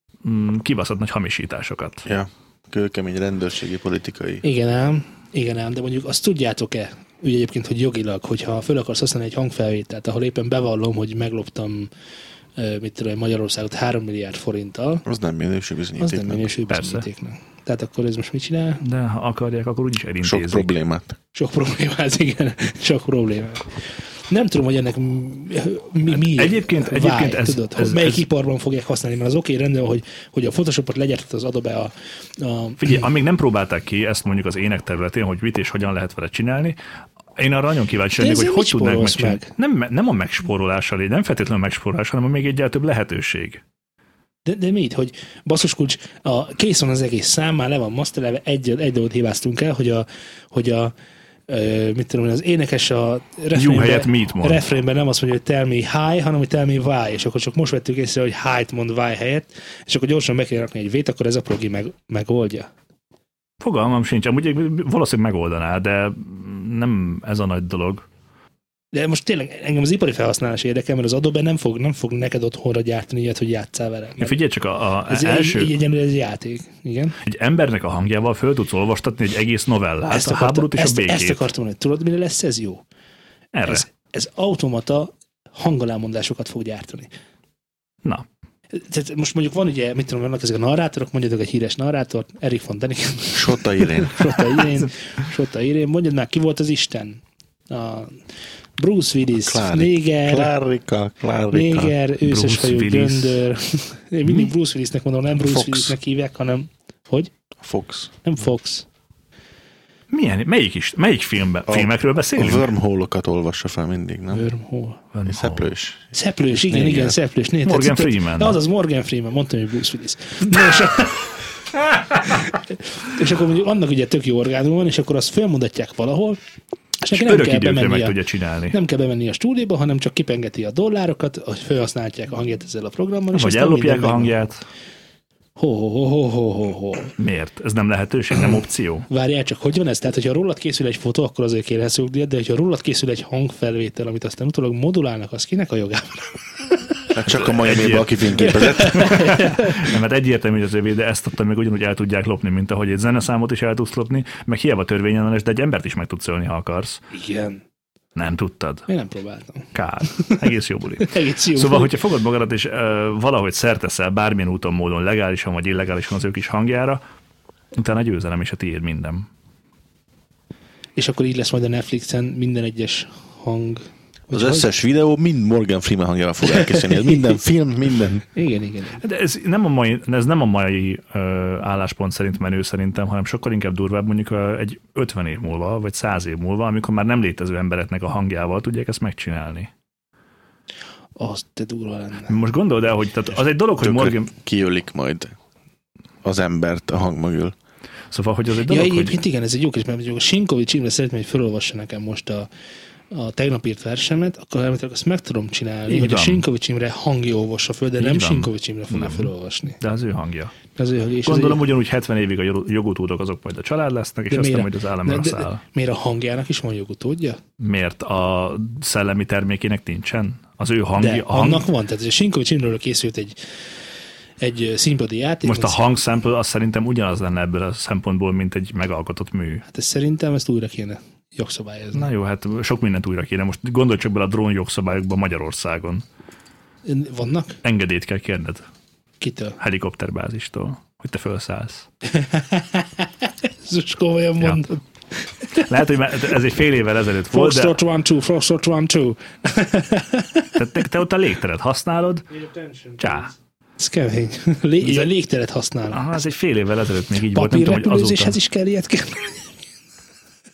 Mm, Kibaszott nagy hamisításokat. Ja, kőkemény rendőrségi politikai. Igen ám, igen ám, de mondjuk azt tudjátok-e, ugye egyébként, hogy jogilag, hogyha föl akarsz használni egy hangfelvételt, ahol éppen bevallom, hogy megloptam ö, mit tudom, én, Magyarországot 3 milliárd forinttal, Az nem az nem minőségbizonyítéknak. minősül Persze. bizonyítéknak. Tehát akkor ez most mit csinál? De ha akarják, akkor úgyis Sok elintézik. problémát. Sok problémát, igen, sok problémát. Nem tudom, hogy ennek mi, mi miért Hát egyébként- egyébként vágy, ez- tudod, hogy ez- melyik ez- iparban fogják használni, mert az oké, okay, rendben, van, hogy, hogy a Photoshopot legyártott az Adobe a, a Figyelj, amíg nem próbálták ki ezt mondjuk az ének területén, hogy mit és hogyan lehet vele csinálni, én arra nagyon kíváncsi vagyok, ezzel hogy mit hogy tudnák spórolsz megcsinálni. Nem, nem a megspórolással, nem feltétlenül a megspórolás, hanem a még egyel több lehetőség. De, de mit, hogy basszus kulcs, a, kész van az egész szám, már le van maszterelve, egy, egy dolgot hibáztunk el, hogy a, hogy a ö, mit tudom én, az énekes a helyett mit mond? refrénben nem azt mondja, hogy tell me high, hanem hogy tell me why, és akkor csak most vettük észre, hogy high-t mond why helyett, és akkor gyorsan meg kell rakni egy vét, akkor ez a progi meg, megoldja. Fogalmam sincs, amúgy valószínűleg megoldaná, de nem ez a nagy dolog. De most tényleg engem az ipari felhasználás érdekel, mert az Adobe nem fog, nem fog neked otthonra gyártani ilyet, hogy játszál vele. Ja, Mert figyelj csak, a, a Ez első, egy, egy, egyenlő ez játék. Igen. egy embernek a hangjával föl tudsz olvastatni egy egész novellát, ezt a akartam- háborút és ezt, a békét. Ezt akartam mondani. Tudod, mire lesz ez jó? Erre. Ez, ez automata hangalámondásokat fog gyártani. Na, Tehát most mondjuk van ugye, mit tudom, vannak ezek a narrátorok, mondjatok egy híres narrátort, Erik von Däniken, Sota Irén. Sota Irén, Sota Irén, mondjad már, ki volt az Isten? A Bruce Willis, Klári- Néger, Klárika, Klárika. Néger, őszös Bruce hajú Willis. göndör. Én mindig Bruce Willisnek mondom, nem Bruce Fox. Willisnek hívják, hanem hogy? Fox. Nem Fox. milyen, melyik, is, melyik filmbe, A- filmekről A beszélünk? wormhole-okat olvassa fel mindig, nem? Wormhole. Van- Szeplős. Szeplős, igen, Néger. igen, szeplős. Né, Morgan tetszett, hogy- Freeman. De az az Morgan Freeman, mondtam, hogy Bruce Willis. Na, és, és akkor mondjuk annak ugye tök jó orgánum van, és akkor azt felmondatják valahol, és És neki nem örök kell időkre meg bemennie. tudja csinálni. Nem kell bemenni a stúdióba, hanem csak kipengeti a dollárokat, hogy felhasználják a hangját ezzel a programmal. és Vagy aztán ellopják a minden megvan. hangját. Ho, ho, ho, ho, ho, ho, ho. Miért? Ez nem lehetőség, Hm. nem opció. Várjál csak, hogy van ez? Tehát, hogyha rólad készül egy fotó, akkor azért kérhetsz jogdíjat, de hogyha rólad készül egy hangfelvétel, amit aztán utólag modulálnak, az kinek a jogában? Hát csak a Miami-ba, aki fényképezett. Nem, hát egyértelmű, hogy az övé, de ezt ott még ugyanúgy el tudják lopni, mint ahogy egy zeneszámot is el tudsz lopni, meg hiába törvényellenes, de egy embert is meg tudsz ölni, ha akarsz. Igen. Nem tudtad. Én nem próbáltam. Kár. Egész jó buli. Egész jó. Szóval, hogyha fogod magadat és ö, valahogy szerteszel bármilyen úton, módon, legálisan vagy illegálisan az ők is hangjára, utána a győzelem és a tiéd minden. És akkor így lesz majd a Netflixen minden egyes hang. Az összes videó mind Morgan Freeman hangjával fog elkészülni. Ez minden film, minden. Igen, igen. De ez nem a mai, ez nem a mai ö, álláspont szerint menő szerintem, hanem sokkal inkább durvább mondjuk ö, egy 50 év múlva, vagy 100 év múlva, amikor már nem létező embereknek a hangjával tudják ezt megcsinálni. Az te durva lenne. Most gondold el, hogy tehát az egy dolog, hogy Morgan... Kiölik majd az embert a hang mögül. Szóval, hogy az Ja, egy dolog, hogy... egyébként igen, ez egy jó kis, mert mondjuk a Sinkovics Imre szeretném, hogy felolvassa nekem most a a tegnap írt versemet, akkor elméletileg azt meg tudom csinálni, Így hogy a van. Sinkovics Imre hangja olvassa föl, de nem van. Sinkovics Imre fogja Nem. felolvasni. De az ő hangja. Az ő, és Gondolom az ugyanúgy 70 évig a jog- jogutódok azok majd a család lesznek, és aztán majd az állam de- de- rossz áll. miért a hangjának is van jogutódja? Miért a szellemi termékének nincsen? Az ő De hangja, a hang, annak van. Tehát a Sinkovics Imről készült egy, egy ö, színpadi játék. most a az- hangszempől az szerintem ugyanaz lenne ebből a szempontból, mint egy megalkotott mű. Hát ez szerintem ezt újra kéne jogszabályozni. Na jó, hát sok mindent újra kéne. Most gondolj csak bele a drón jogszabályokba Magyarországon. Vannak? Engedélyt kell kérned Kitől? helikopterbázistól, hogy te felszállsz. Zus, komolyan Ja. mondod. Lehet, hogy már ez egy fél évvel ezelőtt volt, de Foxtrot 1-2, Foxtrot 1-2. te, te, te ott a légteret használod, csá. Ez kemény. Lé- ja, légteret használ. Aha, ez egy fél évvel ezelőtt még így volt, nem tudom, hogy azóta. Papírrepülőzéshez is kell ilyet kell.